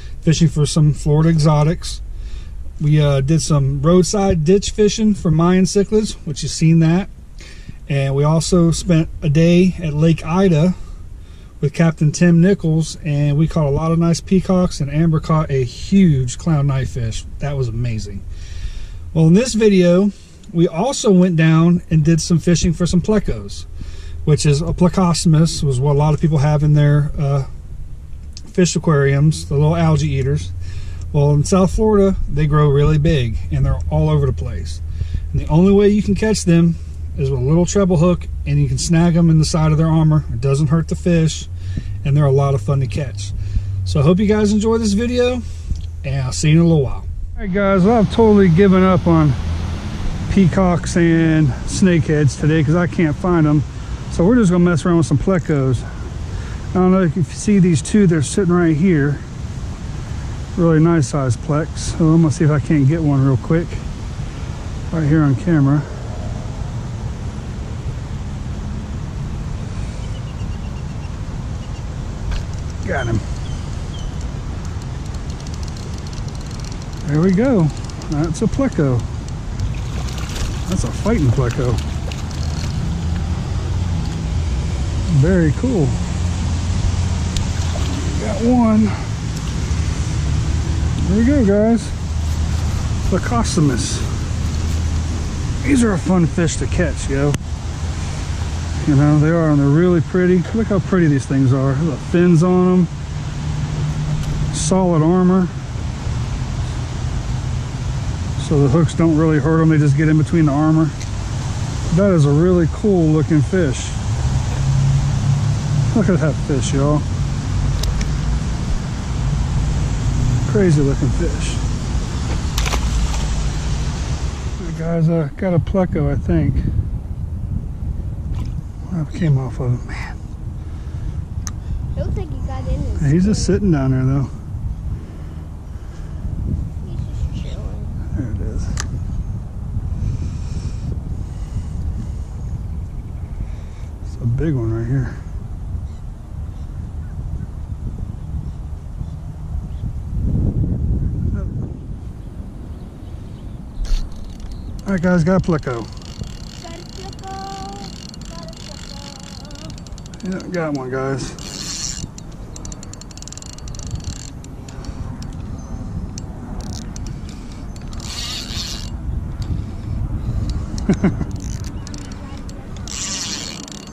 fishing for some Florida exotics. We uh, did some roadside ditch fishing for Mayan cichlids, which you've seen that. And we also spent a day at Lake Ida with Captain Tim Nichols, and we caught a lot of nice peacocks, and Amber caught a huge clown knifefish. That was amazing. Well, in this video, we also went down and did some fishing for some plecos, which is a plecostomus, was what a lot of people have in their uh, fish aquariums, the little algae eaters. Well, in South Florida, they grow really big and they're all over the place. And the only way you can catch them is with a little treble hook and you can snag them in the side of their armor. It doesn't hurt the fish and they're a lot of fun to catch. So I hope you guys enjoy this video and I'll see you in a little while. All right guys, well I've totally given up on peacocks and snakeheads today because I can't find them. So we're just gonna mess around with some plecos. I don't know if you see these two, they're sitting right here. Really nice size plex. So I'm gonna see if I can't get one real quick. Right here on camera. Got him. There we go. That's a pleco. That's a fighting pleco. Very cool. Got one. There we go, guys. Plecostomus. These are a fun fish to catch, yo. You know, they are, and they're really pretty. Look how pretty these things are. The fins on them. Solid armor so the hooks don't really hurt them they just get in between the armor. That is a really cool looking fish. Look at that fish y'all. Crazy looking fish. Right, guys I got a pleco I think. What came off of him. Man looks like he got in he's just sitting down there though big one right here. All right, guys, got a pleco. Yeah, got one, guys.